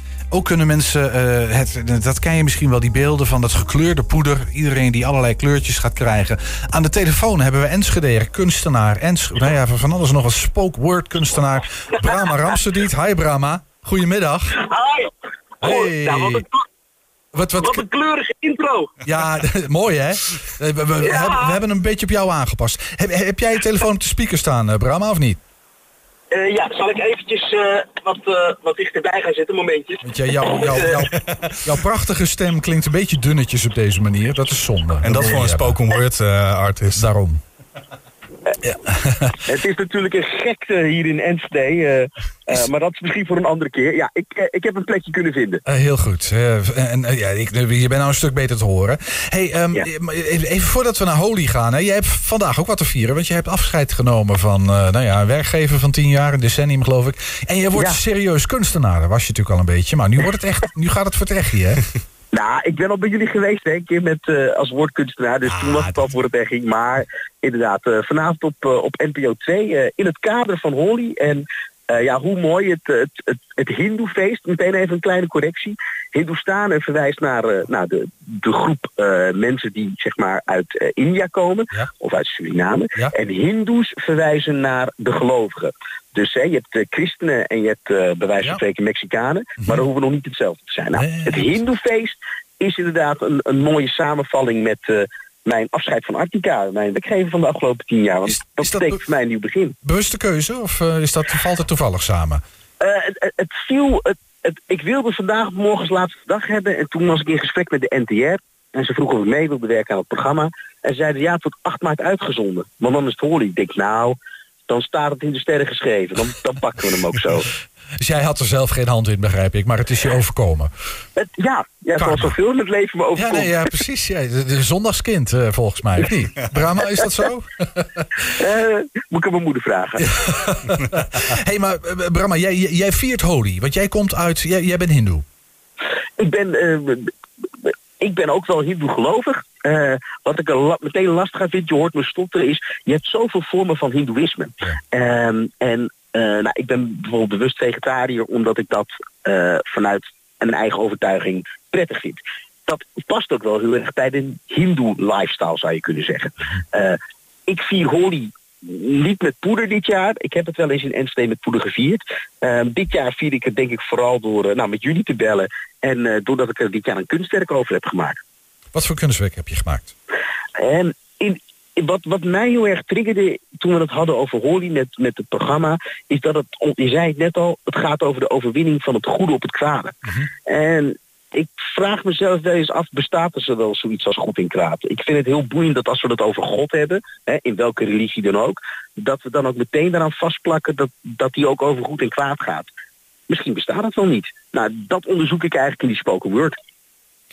Ook kunnen mensen, eh, het, dat ken je misschien wel, die beelden van dat gekleurde poeder. Iedereen die allerlei kleurtjes gaat krijgen. Aan de telefoon hebben we Enschede, kunstenaar. Ens, nou ja, van alles nog een spoke word kunstenaar. Brahma Ramsediet. Hi Brahma. Goedemiddag. Hi. Hey. Ja, wat, een, Wat, wat, wat een kleurige intro. ja, mooi hè? We, we- we Ja. hebben, we hebben een beetje op jou aangepast. Heb, heb jij je telefoon op de speaker staan, eh, Brahma, of niet? Eh, ja, zal ik eventjes eh, wat, eh, wat dichterbij gaan zitten, momentjes. Want jij, jouw, jouw, jouw, jouw prachtige stem klinkt een beetje dunnetjes op deze manier. Dat is zonde. En dat wil voor een hebben. spoken word eh, artist. Daarom. Het is natuurlijk een gekte hier in Enschede, eh, eh, maar dat is misschien voor een andere keer. Ja, ik, eh, ik heb een plekje kunnen vinden. Heel goed. En, ja, ik, je bent nou een stuk beter te horen. Hey, ehm, Ja. even, voordat we naar Holy gaan. Hè, jij hebt vandaag ook wat te vieren. Want je hebt afscheid genomen van nou ja, een werkgever van tien jaar. Een decennium geloof ik. En je wordt Ja. serieus kunstenaar. Dat was je natuurlijk al een beetje. Maar nu, wordt het echt, nu gaat het voor het echt hier, hè? Nou, ik ben al bij jullie geweest, een keer met, eh, als woordkunstenaar, dus Ah, toen was het al voor het echt ging. Maar inderdaad, eh, vanavond op, eh, op NPO 2, eh, in het kader van Holly. En ja, hoe mooi, het, het, het, het Hindoefeest, meteen even een kleine correctie. Hindoestanen verwijst naar, eh, naar de, de groep eh, mensen die zeg maar uit eh, India komen, Ja. of uit Suriname. Ja. En Hindoes verwijzen naar de gelovigen. Dus hè, je hebt christenen en je hebt eh bij wijze van. Mhm. spreken Mexicanen, maar dan hoeven we nog niet hetzelfde te zijn. Nou, het Hindoefeest is inderdaad een, een mooie samenvalling met mijn afscheid van Artica, mijn werkgever van de afgelopen tien jaar. Want Is- dat is dat betekent be- voor mij een nieuw begin. Bewuste keuze? Of is dat, valt het toevallig samen? Het, het, het viel, het, ik wilde vandaag morgens laatste dag hebben en toen was ik in gesprek met de NTR. En ze vroegen of ik mee wilde werken aan het programma. En zeiden ja, wordt 8 maart uitgezonden. Want dan is het Holly. Ik denk nou, dan staat het in de sterren geschreven. Dan, dan pakken we hem ook zo. Dus jij had er zelf geen hand in, begrijp ik. Maar het is je overkomen. Het, ja, ja, zoals zoveel in het leven me Ja, overkomt. nee, ja precies. Ja, de, de zondagskind, eh, volgens mij. Of niet? Brahma, is dat zo? Eh, moet ik aan mijn moeder vragen. hey, maar eh, Brahma, jij, jij- viert Holi. Want jij komt uit... Jij, jij bent hindoe. Ik ben, ik ben ook wel hindoe gelovig. Wat ik er la- meteen lastig aan vind, je hoort me stotteren, is... je hebt zoveel vormen van hindoeïsme. Ja. Ehm, en eh, nou, ik ben bijvoorbeeld bewust vegetariër... omdat ik dat eh, vanuit mijn eigen overtuiging prettig vind. Dat past ook wel heel erg bij de hindoe lifestyle, zou je kunnen zeggen. Eh, ik vier Holi niet met poeder dit jaar. Ik heb het wel eens in Enschede met poeder gevierd. Ehm, dit jaar vier ik het denk ik vooral door nou, met jullie te bellen. En doordat ik er dit jaar een kunstwerk over heb gemaakt. Wat voor kunstwerk heb je gemaakt? En in wat, wat mij heel erg triggerde toen we het hadden over Holi met, met het programma, is dat het, je zei het net al, het gaat over de overwinning van het goede op het kwade. En ik vraag mezelf wel eens af, bestaat er zo wel zoiets als goed en kwaad? Ik vind het heel boeiend dat als we het over God hebben, hè, in welke religie dan ook, dat we dan ook meteen daaraan vastplakken dat, dat die ook over goed en kwaad gaat. Misschien bestaat het wel niet. Nou, dat onderzoek ik eigenlijk in die spoken word.